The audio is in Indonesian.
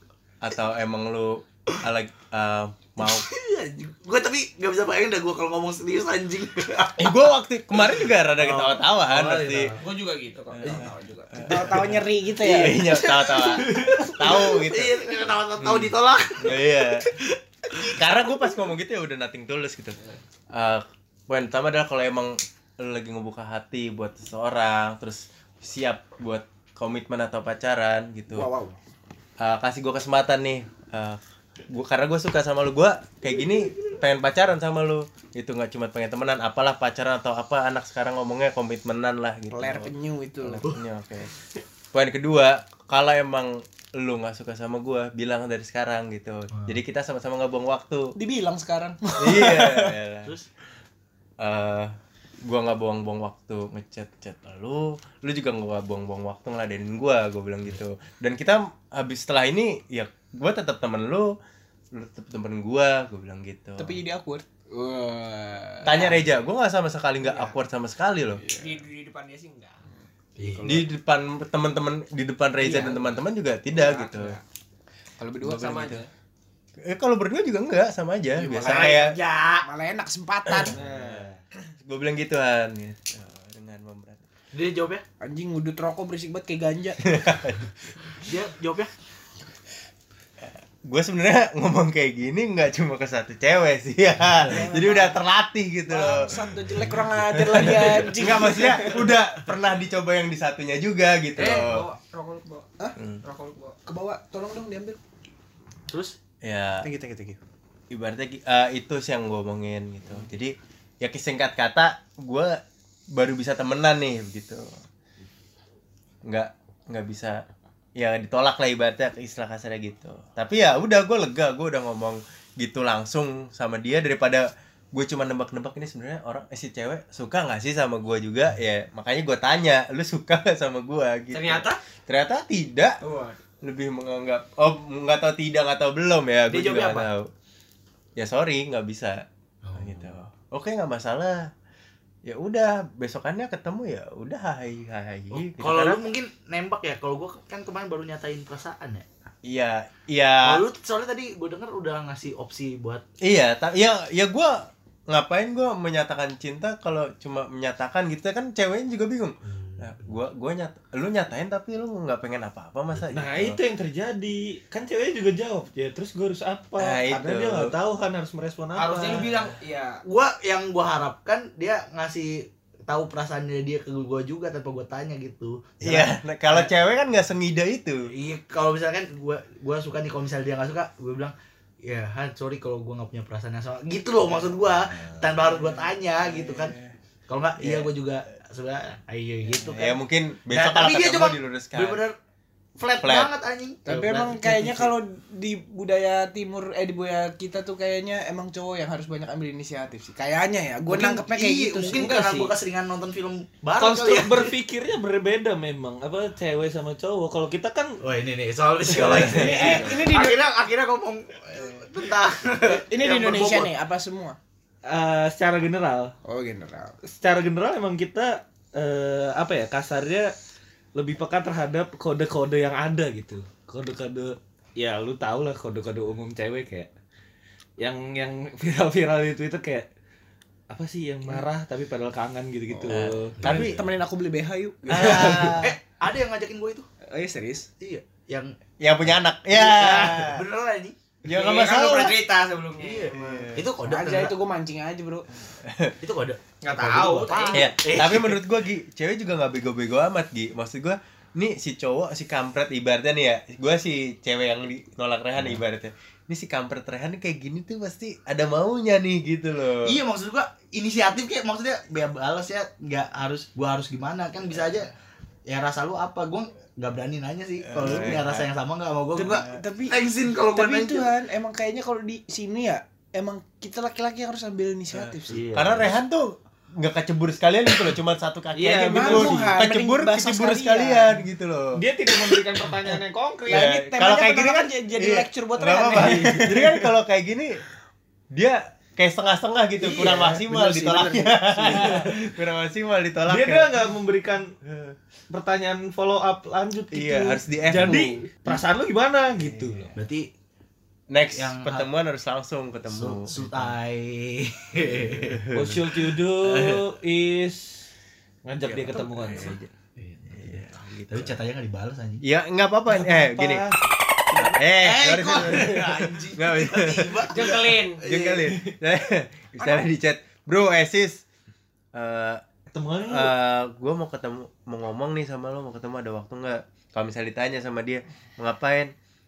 atau emang lo lagi eh, mau Gue Iya, tapi gak bisa bayangin dah gue kalau ngomong serius anjing. eh gue waktu kemarin juga rada ketawa-tawa kan pasti Gue juga gitu Eh. kok. Tahu juga. Iya. Tahu-tahu nyeri gitu iya ya. iya, tawa-tawa tahu gitu Iya, tahu tahu ditolak. iya karena gue pas ngomong gitu ya udah nothing tulus gitu Eh, poin pertama adalah kalau emang lo lagi ngebuka hati buat seseorang terus siap buat komitmen atau pacaran gitu Wow, wow. Uh, kasih gue kesempatan nih Uh, gua karena gue suka sama lu gue kayak gini pengen pacaran sama lu itu nggak cuma pengen temenan apalah pacaran atau apa anak sekarang ngomongnya komitmenan lah gitu Ler penyu itu. Ler penyu, oke poin kedua kalau emang lu nggak suka sama gue bilang dari sekarang gitu jadi kita sama-sama nggak buang waktu Dibilang sekarang. iya iyalah. Eh, gua nggak buang-buang waktu ngechat chat lu lu juga nggak buang-buang waktu ngeladenin gua gua bilang gitu dan kita habis setelah ini ya gua tetap temen lu lu tetap temen gua gua bilang gitu Tapi jadi awkward. Wah. tanya Reja gua nggak sama sekali nggak awkward sama sekali loh Iya. Di, di depan dia sih enggak. di depan teman-teman di depan Reja dan teman-teman juga tidak gitu Kalau berdua sama aja. eh, kalau berdua juga enggak sama aja biasa makanya. kayak Ya, malah enak kesempatan. gua bilang gituan gitu, dengan memberat Dia jawabnya, Anjing ngudut rokok berisik banget kayak ganja. dia jawabnya. gue sebenarnya ngomong kayak gini nggak cuma ke satu cewek sih ya jadi udah terlatih gitu loh Satu jelek kurang ajar lagi anjing. nggak maksudnya udah pernah dicoba yang di satunya juga gitu Eh, loh bawa Hmm. rokok lu bawa. Hah? Rokok lu bawa. Ke bawah, tolong dong diambil. Terus ya Thank you, thank you, thank you. ibaratnya ki- eh, itu sih yang gue omongin gitu jadi ya singkat kata gue baru bisa temenan nih gitu nggak nggak bisa ya ditolak lah ibaratnya istilah kasarnya gitu tapi ya udah gue lega gue udah ngomong gitu langsung sama dia daripada gue cuma nebak-nebak ini sebenarnya orang eh, si cewek suka nggak sih sama gue juga ya makanya gue tanya lu suka nggak sama gue gitu Ternyata? ternyata tidak lebih menganggap oh nggak tahu tidak nggak tahu belum ya gue Dia jawabnya juga nggak apa? Oh. tahu ya sorry nggak bisa gitu oke nggak masalah ya udah besokannya ketemu ya udah hai hai gitu. Oh, kalau Karena- lu mungkin nembak ya. Kalau gue kan kemarin baru nyatain perasaan ya. iya iya Kalau Oh, lu soalnya tadi gue denger udah ngasih opsi buat Iya, ta- ya ya gua ngapain gua menyatakan cinta kalau cuma menyatakan gitu kan ceweknya juga bingung. Ya. Nah, gua gua nyat lu nyatain tapi lu nggak pengen apa-apa masa Nah Iya. gitu. itu yang terjadi Kan ceweknya juga jawab ya Terus gue harus apa Nah, Karena itu. dia gak tahu kan harus merespon apa Harusnya lu bilang, iya. gua yang gua harapkan dia ngasih tahu perasaannya dia ke gua juga tanpa gua tanya gitu. Jangan- Iya, nah, kalau cewek kan nggak sengida itu. Iya, kalau misalkan gua gua suka nih kalau misalnya dia nggak suka, gua bilang ya Han, sorry kalau gua nggak punya perasaan yang sama gitu loh maksud gua Hmm. tanpa harus gua tanya gitu kan kalau nggak iya gua juga sebenarnya ayo gitu kan Ya mungkin besok Nah, tapi kalau dia ketemu cuma diluruskan. bener-bener flat, Flat. banget anjing Tapi Flat. gitu emang kayaknya kalau di budaya timur eh di budaya kita tuh kayaknya emang cowok yang harus banyak ambil inisiatif sih. Kayaknya ya. Gue Mungkin- nangkepnya kayak iya, gitu mungkin sih. Enggak karena sih. gua keseringan nonton film baru kali Konstruk ya berpikirnya berbeda memang Apa cewek sama cowok Kalau kita kan Wah Oh, ini nih soal psikologi. ini di akhirnya akhirnya ngomong eh, tentang Ini di yang Indonesia berbobot. nih apa semua? eh, secara general Oh general. Secara general emang kita eh, Apa ya kasarnya Lebih peka terhadap kode-kode yang ada gitu Kode-kode Ya lu tau lah kode-kode umum cewek kayak Yang yang viral-viral di Twitter kayak apa sih yang marah tapi padahal kangen gitu-gitu. Tapi temenin aku beli BH yuk. Ah. eh ada yang ngajakin gue itu Oh iya serius? iya yang Iya. Yang punya anak. Ya. beneran ini Iya. Ya Iya, kan enggak lu masalah. pernah cerita sebelumnya. itu kode Aja itu gue mancing aja bro. itu kode Eh, Enggak tahu, tai. Iya, tapi menurut gua Gi, cewek juga nggak bego-bego amat Gi. Maksud gua, nih si cowok si kampret ibaratnya nih ya, gua si cewek yang di- nolak Rehan Iya. ibaratnya. Ini si kampret Rehan kayak gini tuh pasti ada maunya nih gitu loh. Iya maksud gua inisiatif kayak maksudnya biar balas ya nggak harus gua harus gimana kan bisa aja ya rasa lu apa gua nggak berani nanya sih kalau lu punya rasa yang sama nggak sama gua gua Tapi thanksin kalau gua tapi nanya Tuhan emang kayaknya kalau di sini ya emang kita laki-laki harus ambil inisiatif sih. Iya. Karena Rehan tuh nggak kecebur sekalian gitu loh, cuma satu kaki Iya, aja gitu. malu, Han. Kecebur, Mending basah kecebur sekalian. sekalian gitu loh. Dia tidak memberikan pertanyaan yang konkret. Ya, ini Iya, temanya kalau kayak gini beneran kan j- jadi iya, lecture buat nggak Rehan apa-apa. Jadi kan kalau kayak gini dia kayak setengah-setengah gitu, kurang maksimal bener sih, ditolaknya. kurang maksimal ditolaknya. Dia dia nggak memberikan pertanyaan follow up lanjut gitu. Iya, harus di FU. Jadi perasaan lu gimana gitu. loh. berarti next Yang- pertemuan harus langsung ketemu. sutai Usul to Oh, do is ngajak dia ketemu kan. tapi catanya nggak dibalas anjing Ya nggak apa-apa. Eh gini. Eh, harus anjing nggak bisa. Jengkelin. Iya. Jengkelin. Misalnya di chat, bro, eh sis, eh, Ketemuan lu. eh, gue mau ketemu, mau ngomong nih sama lo, mau ketemu ada waktu nggak? Kalau misalnya ditanya sama dia, mau ngapain?